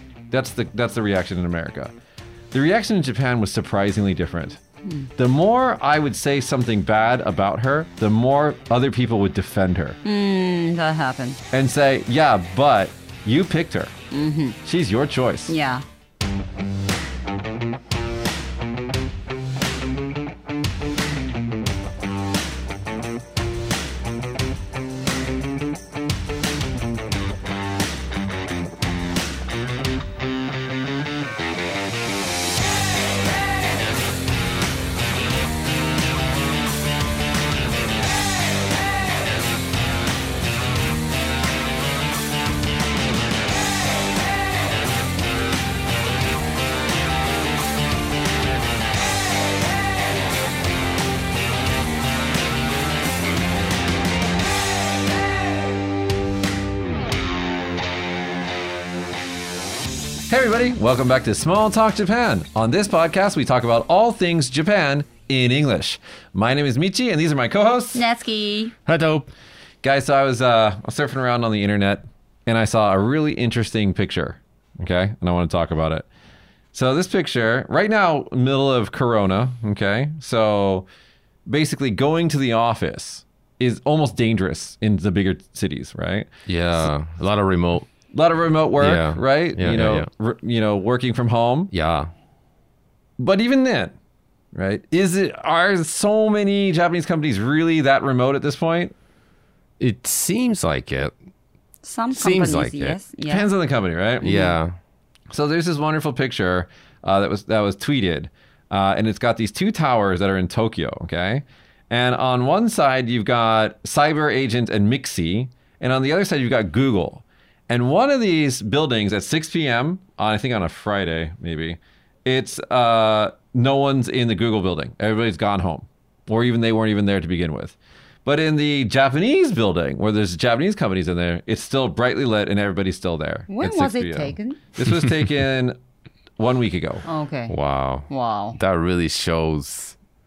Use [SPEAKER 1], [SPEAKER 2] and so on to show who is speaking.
[SPEAKER 1] That's the that's the reaction in America. The reaction in Japan was surprisingly different. The more I would say something bad about her, the more other people would defend her
[SPEAKER 2] Mm, that happened.
[SPEAKER 1] and say, "Yeah, but you picked her. She's your choice."
[SPEAKER 2] Yeah.
[SPEAKER 1] Hey everybody, welcome back to Small Talk Japan. On this podcast, we talk about all things Japan in English. My name is Michi, and these are my co-hosts.
[SPEAKER 2] Natsuki.
[SPEAKER 1] Hello. Guys, so I was uh, surfing around on the internet and I saw a really interesting picture. Okay. And I want to talk about it. So, this picture, right now, middle of Corona. Okay. So, basically, going to the office is almost dangerous in the bigger cities, right?
[SPEAKER 3] Yeah, a lot of remote.
[SPEAKER 1] A lot of remote work,
[SPEAKER 3] Yeah.
[SPEAKER 1] right?
[SPEAKER 3] Yeah,
[SPEAKER 1] you
[SPEAKER 3] yeah,
[SPEAKER 1] know,
[SPEAKER 3] yeah.
[SPEAKER 1] r- you know, working from home.
[SPEAKER 3] Yeah,
[SPEAKER 1] But even then, right? Is it are so many Japanese companies really that remote at this point?
[SPEAKER 3] it seems like it.
[SPEAKER 2] Some
[SPEAKER 3] Seems
[SPEAKER 2] companies,
[SPEAKER 3] like it.
[SPEAKER 2] yes. Yeah.
[SPEAKER 1] Depends on the company, right?
[SPEAKER 3] Yeah,
[SPEAKER 1] So there's this wonderful picture uh, that was that was tweeted, uh, and it's got these two towers that are in Tokyo. Okay, and on one side you've got Cyber Agent and Mixi, and on the other side you've got Google. And one of these buildings at 6 p.m. on I think on a Friday maybe, it's uh, no one's in the Google building. Everybody's gone home, or even they weren't even there to begin with. But in the Japanese building, where there's Japanese companies in there, it's still brightly lit and everybody's still there.
[SPEAKER 2] When
[SPEAKER 1] at
[SPEAKER 2] was
[SPEAKER 1] 6
[SPEAKER 2] it
[SPEAKER 1] p.m..
[SPEAKER 2] taken?
[SPEAKER 1] This was taken one week ago.
[SPEAKER 2] Okay.
[SPEAKER 3] wow,
[SPEAKER 2] Wow.
[SPEAKER 3] that really shows,